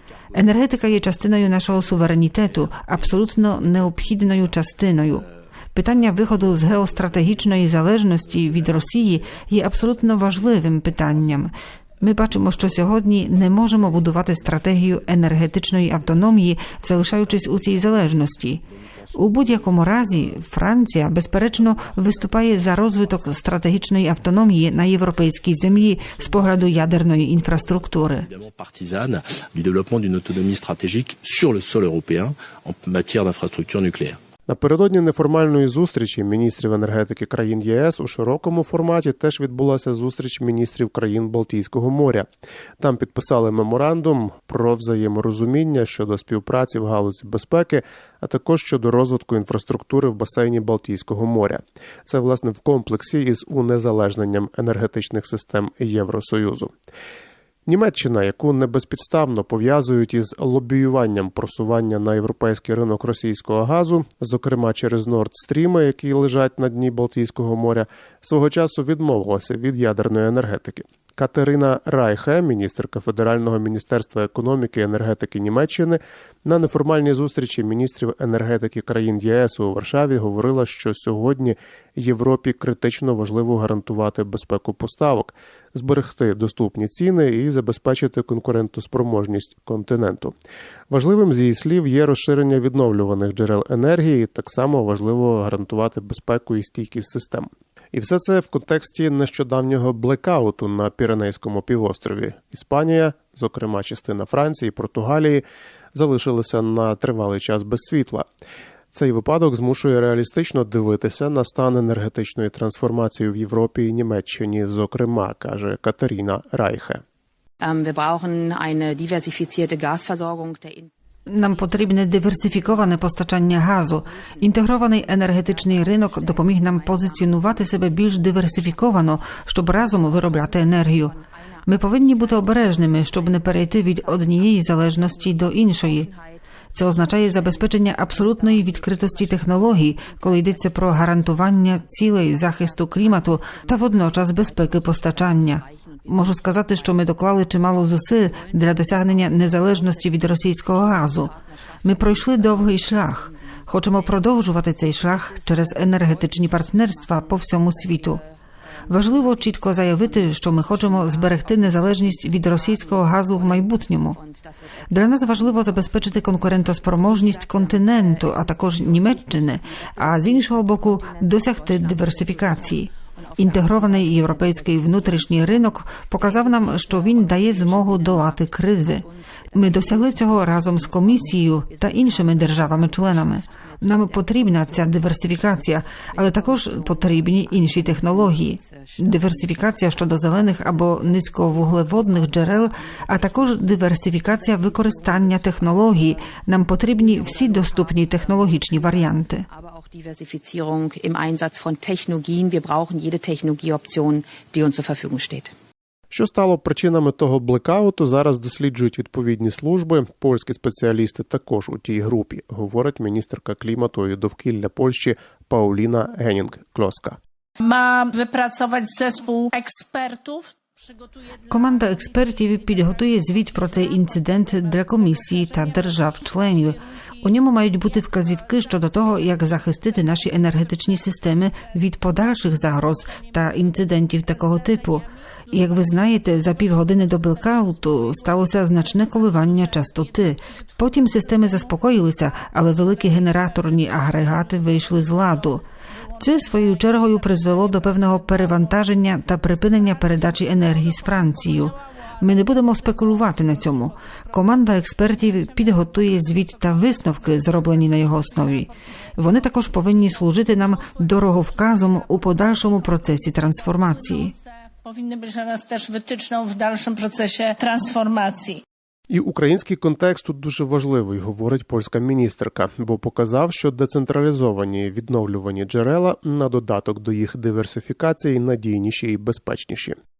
Енергетика є частиною нашого суверенітету, абсолютно необхідною частиною. Питання виходу з геостратегічної залежності від Росії є абсолютно важливим питанням. Ми бачимо, що сьогодні не можемо будувати стратегію енергетичної автономії, залишаючись у цій залежності. У будь-якому разі Франція безперечно виступає за розвиток стратегічної автономії на європейській землі з погляду ядерної інфраструктури. Du développement d'une autonomie stratégique sur le sol européen en matière d'infrastructures nucléaires. Напередодні неформальної зустрічі міністрів енергетики країн ЄС у широкому форматі теж відбулася зустріч міністрів країн Балтійського моря. Там підписали меморандум про взаєморозуміння щодо співпраці в галузі безпеки, а також щодо розвитку інфраструктури в басейні Балтійського моря. Це власне в комплексі із унезалежненням енергетичних систем Євросоюзу. Німеччина, яку небезпідставно пов'язують із лобіюванням просування на європейський ринок російського газу, зокрема через Stream, які лежать на дні Балтійського моря, свого часу відмовилася від ядерної енергетики. Катерина Райхе, міністерка Федерального міністерства економіки і енергетики Німеччини, на неформальній зустрічі міністрів енергетики країн ЄС у Варшаві говорила, що сьогодні Європі критично важливо гарантувати безпеку поставок, зберегти доступні ціни і забезпечити конкурентоспроможність континенту. Важливим з її слів є розширення відновлюваних джерел енергії. Так само важливо гарантувати безпеку і стійкість систем. І все це в контексті нещодавнього блекауту на Піренейському півострові. Іспанія, зокрема частина Франції, і Португалії, залишилися на тривалий час без світла. Цей випадок змушує реалістично дивитися на стан енергетичної трансформації в Європі і Німеччині, зокрема, каже Катерина Райхе. Нам потрібне диверсифіковане постачання газу. Інтегрований енергетичний ринок допоміг нам позиціонувати себе більш диверсифіковано, щоб разом виробляти енергію. Ми повинні бути обережними, щоб не перейти від однієї залежності до іншої. Це означає забезпечення абсолютної відкритості технологій, коли йдеться про гарантування цілей захисту клімату та водночас безпеки постачання. Можу сказати, що ми доклали чимало зусиль для досягнення незалежності від російського газу. Ми пройшли довгий шлях. Хочемо продовжувати цей шлях через енергетичні партнерства по всьому світу. Важливо чітко заявити, що ми хочемо зберегти незалежність від російського газу в майбутньому. Для нас важливо забезпечити конкурентоспроможність континенту, а також Німеччини, а з іншого боку, досягти диверсифікації. Інтегрований європейський внутрішній ринок показав нам, що він дає змогу долати кризи. Ми досягли цього разом з комісією та іншими державами-членами. Нам потрібна ця диверсифікація, але також потрібні інші технології. Диверсифікація щодо зелених або низьковуглеводних джерел, а також диверсифікація використання технологій. Нам потрібні всі доступні технологічні варіанти. Diversifizierung im Einsatz von Technologien. Wir brauchen jede Technologieoption, die uns zur Verfügung steht. Що стало причинами того блекауту, зараз досліджують відповідні служби. Польські спеціалісти також у тій групі, говорить міністерка клімату і довкілля Польщі Пауліна Генінг Клоска. Ma wypracować zespół ekspertów. Команда експертів підготує звіт про цей інцидент для комісії та держав-членів. У ньому мають бути вказівки щодо того, як захистити наші енергетичні системи від подальших загроз та інцидентів такого типу. І як ви знаєте, за півгодини до блекауту сталося значне коливання частоти. Потім системи заспокоїлися, але великі генераторні агрегати вийшли з ладу. Це своєю чергою призвело до певного перевантаження та припинення передачі енергії з Францією. Ми не будемо спекулювати на цьому. Команда експертів підготує звіт та висновки, зроблені на його основі. Вони також повинні служити нам дороговказом у подальшому процесі трансформації. powinny być dla nas też wytyczną w dalszym procesie transformacji. І український контекст тут дуже важливий, говорить польська міністерка, бо показав, що децентралізовані відновлювані джерела на додаток до їх диверсифікації надійніші і безпечніші.